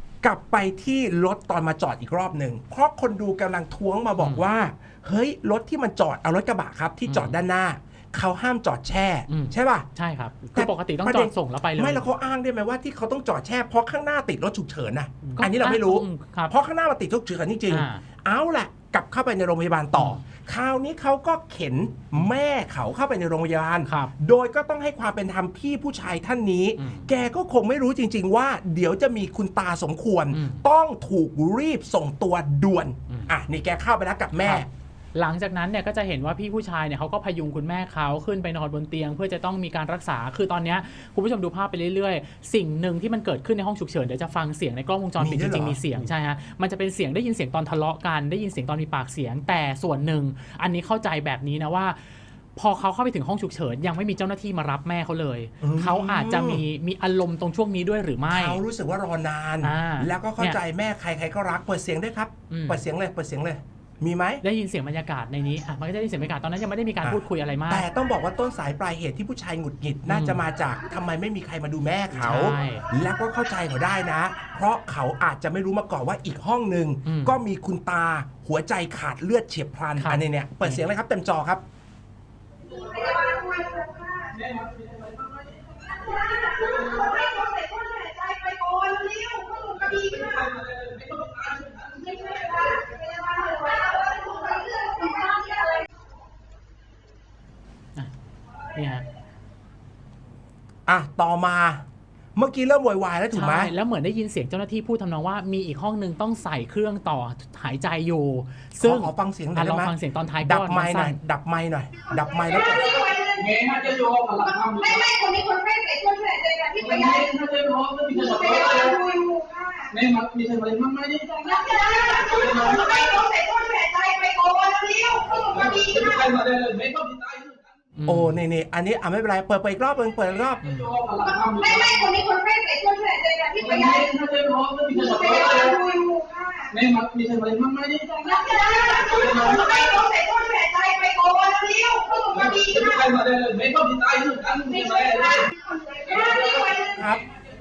กลับไปที่รถตอนมาจอดอีกรอบหนึ่ง เพราะคนดูกำลังท้วงมาบอกอืมว่า เฮ้ย รถที่มันจอดเอารถกระบะครับที่จอดอืมด้านหน้า เขาห้ามจอดแช่ อืม ใช่ป่ะใช่ครับแต่คือปกติต้องประจเด็อนดส่งแล้วไปเลยไม่แล้วเขาอ้างได้ไหมว่าที่เขาต้องจอดแช่เพราะข้างหน้าติดรถฉุกเฉินนะก็อันนี้เราไม่รู้ อืมครับ เพราะข้างหน้ามันติดฉุกเฉินจริงๆอ่าเอาแหละกลับเข้าไปในโรงพยาบาลต่ออคราวนี้เขาก็เข็นแม่เขาเข้าไปในโรงพยาบาล ครับ โดยก็ต้องให้ความเป็นธรรมพี่ผู้ชายท่านนี้ อืมแกก็คงไม่รู้จริง ๆ ว่า เดี๋ยวจะมีคุณตาสมควร อืมต้องถูกรีบส่งตัวด่วน อืมอะนี่แกเข้าไปแล้วกับแม่ ครับ หลังจากนั้นเนี่ยก็จะเห็นว่าพี่ผู้ชายเนี่ยเขาก็พยุงคุณแม่เขาขึ้นไปนอนบนเตียง เพื่อจะต้องมีการรักษาคือตอนเนี้ยคุณผู้ชมดูภาพไปเรื่อยๆ สิ่งหนึ่งที่มันเกิดขึ้นในห้องฉุกเฉินเดี๋ยวจะฟังเสียงในกล้องวงจรปิดมีด้วยเหรอจริงๆมีเสียงใช่ฮะมันจะเป็นเสียงได้ยินเสียงตอนทะเลาะกันได้ยินเสียงตอนมีปากเสียง แต่ส่วนหนึ่งอันนี้เข้าใจแบบนี้นะว่า พอเขาเข้าไปถึงห้องฉุกเฉินยังไม่มีเจ้าหน้าที่มารับแม่เขาเลยอืม เขาอาจจะมีมีอารมณ์ตรงช่วงนี้ด้วยหรือไม่ เขารู้สึกว่ารอนาน อ่าแล้วก็เข้าใจแม่ใครใครก็รักเปิดเสียงด้วยครับ อืม เปิดเสียงเลยเปิดเสียงเลย มีไหม ได้ยินเสียงบรรยากาศในนี้อะมันก็จะได้ยินเสียงบรรยากาศตอนนั้นยังไม่ได้มีการอะ พูดคุยอะไรมาก แต่ต้องบอกว่าต้นสายปลายเหตุที่ผู้ชายหงุดหงิดน่าจะมาจากทำไมไม่มีใครมาดูแม่เขา ใช่แล้วก็เข้าใจเขาได้นะ เพราะเขาอาจจะไม่รู้มาก่อนว่าอีกห้องหนึ่งอืมก็มีคุณตาหัวใจขาดเลือดเฉียบพลันครับ อันนี้เนี่ยเปิดเสียงเลยครับเต็มจอครับนี่ฮ อะต่อมา เมื่อกี้เริ่มโวยวายแล้วถูกไหม ใช่แล้วเหมือนได้ยินเสียงเจ้าหน้าที่พูดทำนองว่ามีอีกห้องหนึ่งต้องใส่เครื่องต่อหายใจอยู่ขซึ่องขอฟังเสียงหน่อะอยลได้องไหมฟังเสียงตอนท้ายดับก่อนไม้หน่อยสั้ดับไม้หน่อย ดับไม้แล้วเปิดเมย์น่าจะโยกหลังทำไม่ไม่คนนี้คนไข้ใส่เครื่องช่วยหายใจแบบที่ไม่ไม่ได้ได้ถ้าจะร้องก็มีดูแต่ไปแบบแล้วว่าดูอยู่ค่ะไม่มามีแต่อะไรมากไม่ได้แล้วจะได้ทำไมต้องใส่เครื่องช่วยหายใจไปก่อนเร็วเพิ่งมาดีจะค่ะใครมาได้เลยไม่ต้องตายม โอ้นี่นี่อันนี้อะไม่เป็นไรเปิดไปอีกรอบหนึงเปิดอีกรอบโยกหลังทำไม่ไม่คนนี้คนไข้ใส่เครื่องช่วยหายใจแบบที่ไม่ไม่ได้ได้ถ้าจะร้องก็มีแต่ดูแบบไปว่าแล้วดูอยู่ค่ะไม่มามีแต่อะไรมากไม่ได้แล้วจะได้ทำไมต้องใส่เครื่องช่วยหายใจไปก่อนเร็วเพิ่งมาดีจะค่ะใครมาได้เลยไม่ต้องตายกันไม่ไม่ได้ ช่วย เลย ค่ะ ครับ